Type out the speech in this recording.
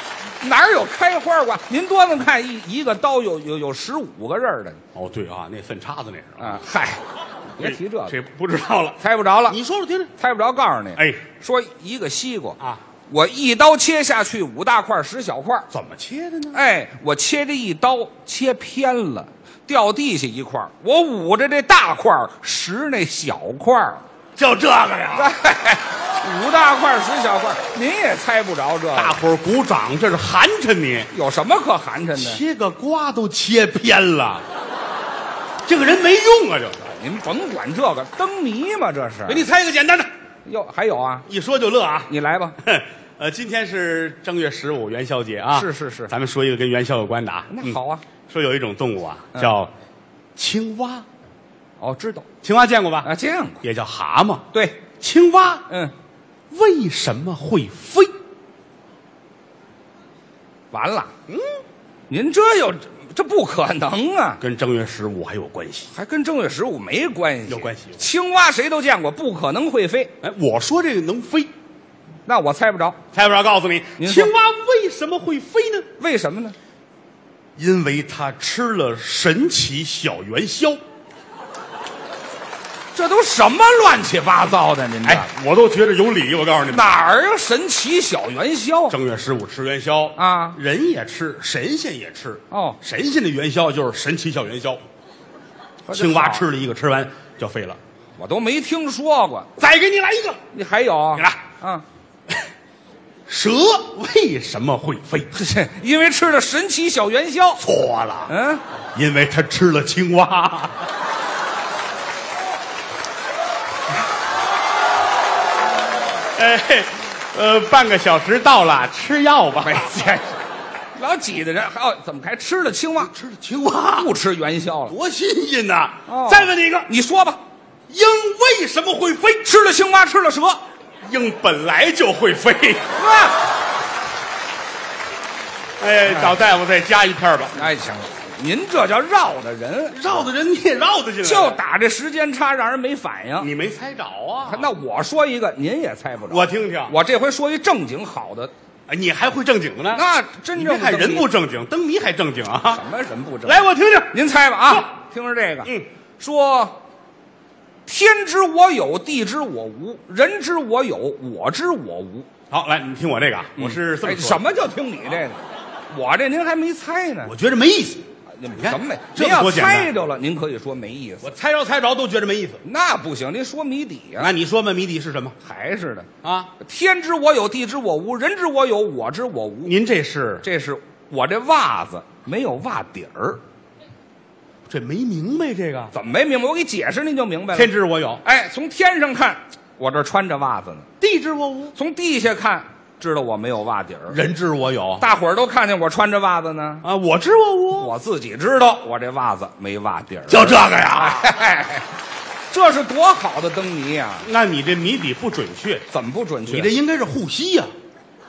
哪儿有开花瓜？您多能看一一个刀有有有十五个刃儿的哦，对啊，那粪叉子那是，啊！嗨，别提这个，这不知道了，猜不着了，你说说听听，猜不着。告诉你，哎，说一个西瓜啊，我一刀切下去五大块儿十小块儿，怎么切的呢？哎，我切这一刀切偏了，掉地下一块儿，我捂着这大块儿拾那小块儿。 就这个呀，哎五大块儿十小块儿，您也猜不着这大个，伙儿鼓掌，这是寒碜你，有什么可寒碜的？切个瓜都切偏了，这个人没用啊，就是。您甭管这个灯谜嘛，这是给。你猜一个简单的，哟，还有啊，一说就乐啊。你来吧。哼， 呃，今天是正月十五元宵节啊，是是是咱们说一个跟元宵有关的啊。那嗯好啊，说有一种动物啊，嗯叫青蛙，哦，知道青蛙见过吧？啊，见过。也叫蛤蟆。对，青蛙嗯，为什么会飞？完了。嗯，您这有这不可能啊！跟正月十五还有关系。还跟正月十五没关系，有关系有青蛙谁都见过，不可能会飞，哎，我说这个能飞，那我猜不着，蔡部长告诉你，您说青蛙为什么会飞呢？为什么呢？因为它吃了神奇小元宵。这都什么乱七八糟的？您这、哎，我都觉得有理。我告诉你们，哪儿有神奇小元宵？正月十五吃元宵啊人也吃，神仙也吃。哦神仙的元宵就是神奇小元宵，青蛙吃了一个，吃完就废了。我都没听说过。再给你来一个，你还有你来。啊？ 蛇为什么会飞？这因为吃了神奇小元宵，错了，嗯，因为它吃了青 蛙。哎，呃，半个小时到了，吃药吧。哎 老挤的人，哦，怎么还吃了青蛙？吃了青蛙，不吃元宵了？多新鲜呐！哦再问你一个，你说吧，鹰为什么会飞？吃了青蛙，吃了蛇，鹰本来就会 飞。啊！哎，找大夫再加一片吧。哎，行了，您这叫绕的人，绕的人你也绕得进来，就打这时间差，让人没反应。你没猜着啊？那我说一个，您也猜不着。我听听，嗯我这回说一正经好的，哎你还会正经的呢？那真你正别看的人不正经，灯谜还正经啊！什么人不正经，来，我听听。您猜吧啊！听着这个，嗯，说天知我有，地知我无，人知我有，我知我无。好，来，你听我这个啊，我是这么哎说啊什？么叫听你这个？我这您还没猜呢。我觉得没意思。你看什么没？这您多要简单猜着了，您可以说没意思。我猜着猜着都觉得没意思。那不行，您说谜底呀、那你说吧，谜底是什么还是的。啊？天知我有，地知我无，人知我有，我知我无。您这是这是我这袜子没有袜底儿，这没明白这个？怎么没明白？我给解释您就明白了。天知我有，哎，从天上看，我这穿着袜子呢；地知我无，从地下看，知道我没有袜底儿。人知我有大伙儿都看见我穿着袜子呢，啊，我知嗯我无，我自己知道我这袜子没袜底儿。就这个呀？哎， 这是多好的灯谜呀、那你这谜底不准确，怎么不准确？你这应该是护膝呀，